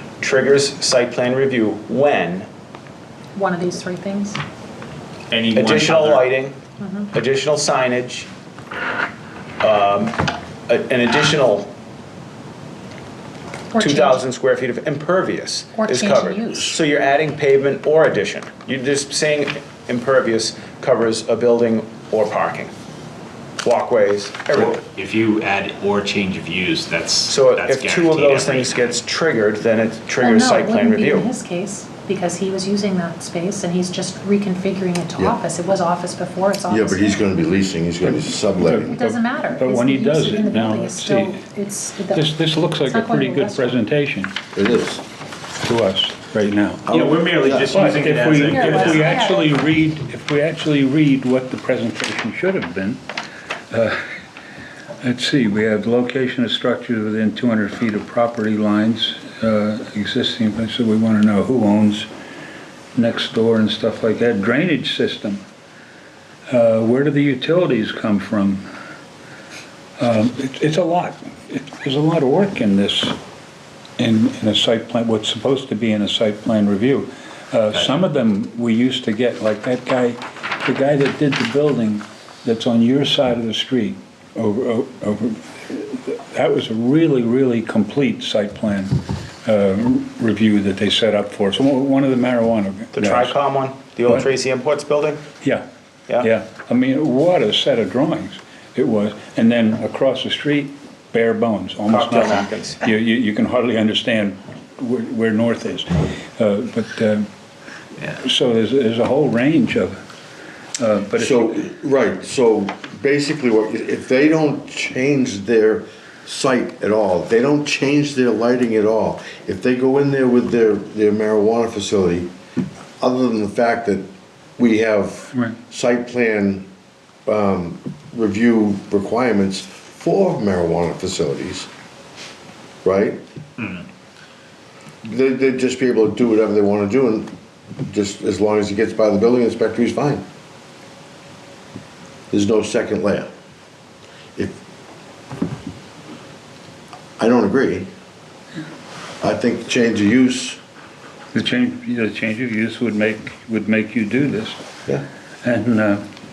triggers site plan review when one of these three things? Any one additional other- lighting, Mm-hmm. additional signage, um, a- an additional Or change- 2,000 square feet of impervious Or is change in covered. use. So you're adding pavement or addition. You're just saying impervious covers a building or parking, walkways, everything. If you add or change of use, that's. So that's if two of guaranteed those every things time. gets triggered, then it Well, triggers Oh, no, site it plan wouldn't be in review. his case, because he was using that space and he's just reconfiguring it to Yeah. office. It was office before, it's Yeah, office but he's now. gonna be leasing, he's gonna be subletting. It doesn't matter. But His when he use does in the it, now, building is let's still- see. It's. This, this looks like it's a not going pretty to a good restaurant. presentation It is. to us right now. Yeah, we're merely just But using it if as we, a. Yeah, if we yeah. actually read, if we actually read what the presentation should have been, uh, let's see, we have location of structures within 200 feet of property lines uh, existing, so we want to know who owns next door and stuff like that. Drainage system, Uh, where do the utilities come from? Um, it- It's a lot, It- there's a lot of work in this in, in a site plan, what's supposed to be in a site plan review. Uh, some of them we used to get, like that guy, the guy that did the building that's on your side of the street over, o- over, that was a really, really complete site plan, uh, review that they set up for us. One one of the marijuana guys. The Tricom one, the old What? Tracy Imports building? Yeah. Yeah? Yeah. I mean, what a set of drawings it was. And then across the street, bare bones, almost Cocktail nothing. napkins. You, you, you can hardly understand where, where north is. Uh, but, um, so there's, there's a whole range of, uh, but if So, you- right, so basically what, if they don't change their site at all, they don't change their lighting at all, if they go in there with their, their marijuana facility, other than the fact that we have Right. site plan, um, review requirements for marijuana facilities, right? They, they'd just be able to do whatever they wanna do and just as long as it gets by the building inspector, he's fine. There's no second layer. If, I don't agree. I think the change of use, the change, the change of use would make, would make you do this. yeah, And, uh,